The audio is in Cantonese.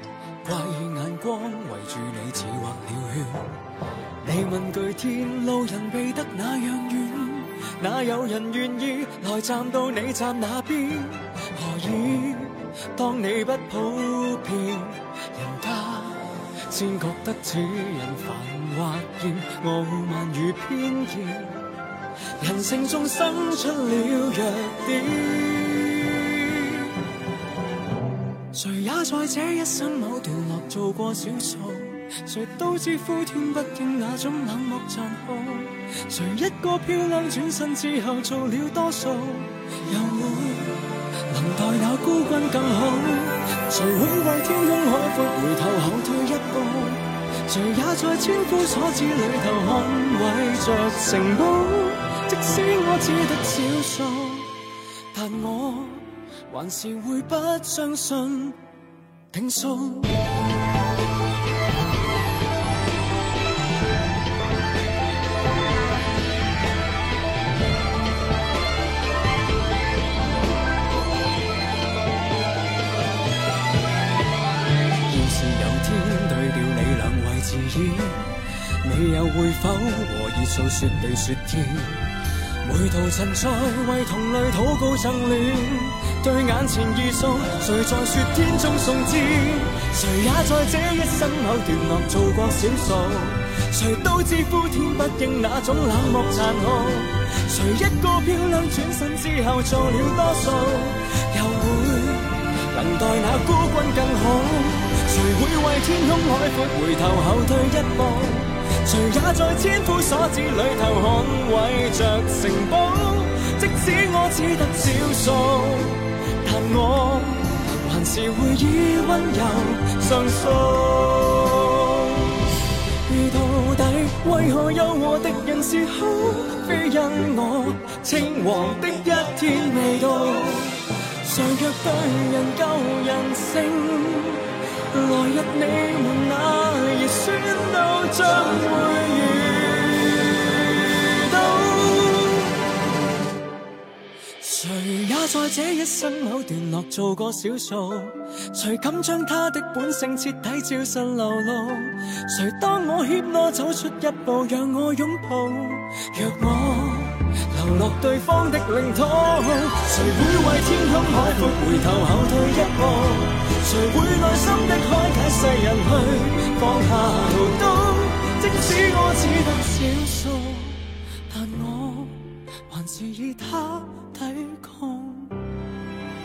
怪異眼光圍住你似畫了圈。你問句天，路人避得那樣遠，哪有人願意來站到你站那邊？何以當你不普遍，人家先覺得此人繁或現，傲慢與偏見，人性中生出了弱點。誰也在這一生某段落做過少數，誰都知呼天不應那種冷漠殘酷。誰一個漂亮轉身之後做了多數，又會能待那孤軍更好？誰會為天空海闊回頭後退一步？誰也在千夫所指裏頭捍衛着城堡，即使我只得少數。但我還是會不相信定數。要是有天對調你兩位置意，你又會否和熱訴說地說天？每度曾在為同類禱告贈暖，對眼前異數，誰在雪天中送知？誰也在這一生某段落做過少數，誰都知呼天不應那種冷漠殘酷，誰一個漂亮轉身之後做了多數，又會。能待那孤軍更好。誰會為天空海闊回頭後退一步？誰也在千夫所指裏頭捍衛着城堡。即使我只得少數，但我還是會以温柔上訴。到底為何有我的人是好？非因我稱王的一天未到。誰若對人夠人性，來日你們那兒酸都將會完。在這一生某段落做過少數，誰敢將他的本性徹底照實流露？誰當我怯懦走出一步，讓我擁抱？若我流落對方的領土，誰會為天空海闊回頭後退一步？誰會內心的開解世人去放下屠刀？即使我只得少數，但我。還是以他抵抗